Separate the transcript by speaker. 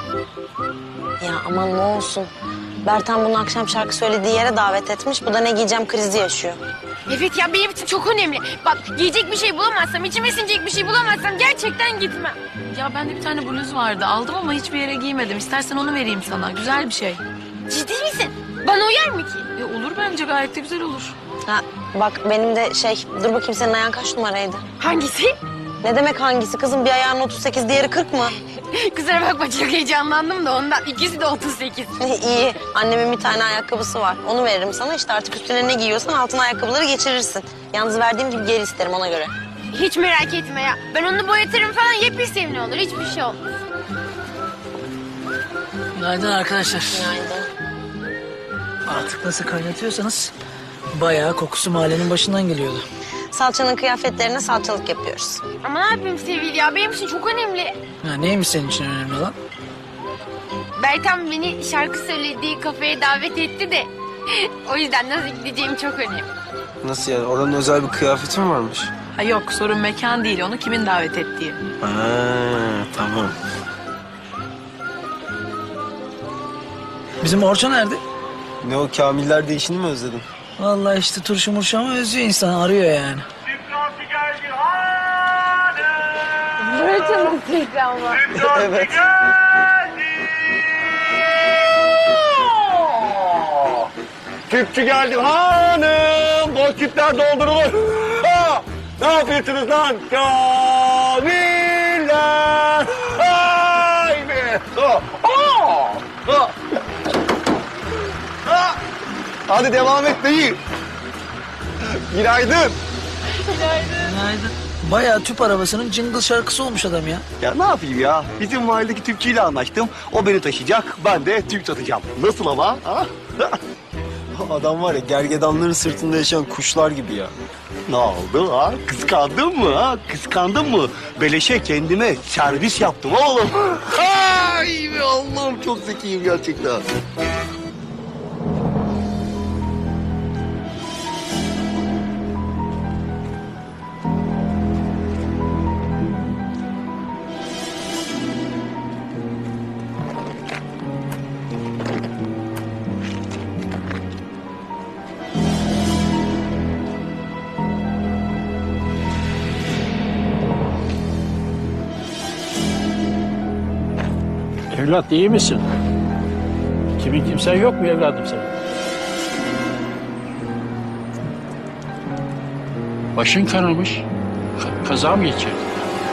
Speaker 1: Ya aman ne olsun. Bertan bunu akşam şarkı söylediği yere davet etmiş. Bu da ne giyeceğim krizi yaşıyor.
Speaker 2: Evet ya benim için çok önemli. Bak giyecek bir şey bulamazsam, içime sinecek bir şey bulamazsam gerçekten gitmem.
Speaker 3: Ya bende bir tane bluz vardı. Aldım ama hiçbir yere giymedim. İstersen onu vereyim sana. Güzel bir şey.
Speaker 2: Ciddi misin? Bana uyar mı ki?
Speaker 3: E, olur bence gayet de güzel olur.
Speaker 1: Ha bak benim de şey dur bakayım senin ayağın kaç numaraydı?
Speaker 2: Hangisi?
Speaker 1: Ne demek hangisi kızım bir ayağın 38 diğeri 40 mı?
Speaker 2: Kusura bakma çok heyecanlandım da ondan. İkisi de 38.
Speaker 1: İyi annemin bir tane ayakkabısı var onu veririm sana işte artık üstüne ne giyiyorsan altına ayakkabıları geçirirsin. Yalnız verdiğim gibi geri isterim ona göre.
Speaker 2: Hiç merak etme ya. Ben onu boyatırım falan yepyeni sevimli olur. Hiçbir şey olmaz.
Speaker 4: Günaydın arkadaşlar.
Speaker 1: Günaydın.
Speaker 4: Artık nasıl kaynatıyorsanız bayağı kokusu mahallenin başından geliyordu.
Speaker 1: Salçanın kıyafetlerine salçalık yapıyoruz.
Speaker 2: Ama ne yapayım Sevil ya? Benim için çok önemli.
Speaker 4: Ha, neymiş senin için önemli olan?
Speaker 2: Bertan beni şarkı söylediği kafeye davet etti de. o yüzden nasıl gideceğim çok önemli.
Speaker 5: Nasıl yani? Oranın özel bir kıyafeti mi varmış?
Speaker 3: Ha yok sorun mekan değil. Onu kimin davet ettiği.
Speaker 5: Ha, tamam.
Speaker 4: Bizim Orço nerede?
Speaker 5: Ne o Kamiller değişini mi özledin?
Speaker 4: Vallahi işte turşu murşu ama özlüyor insan arıyor yani.
Speaker 2: Böyle nasıl ama?
Speaker 5: evet.
Speaker 6: Tüpçü geldi hanım. Boş tüpler doldurulur. Ne yapıyorsunuz lan? Kamiller. Hay be. Ha! Ha! Ha! Ha! Hadi devam et dayı. Günaydın.
Speaker 4: Günaydın. Bayağı tüp arabasının jingle şarkısı olmuş adam ya.
Speaker 6: Ya ne yapayım ya? Bizim mahalledeki tüpçüyle anlaştım. O beni taşıyacak, ben de tüp satacağım. Nasıl ama? Ha?
Speaker 5: Adam var ya gergedanların sırtında yaşayan kuşlar gibi ya.
Speaker 6: Ne oldu ha? Kıskandın mı ha? Kıskandın mı? Beleşe kendime servis yaptım oğlum. Ay Allah'ım çok zekiyim gerçekten.
Speaker 7: Evlat iyi misin? Kimin kimsen yok mu evladım senin? Başın kanamış. Ka- kaza mı geçirdin?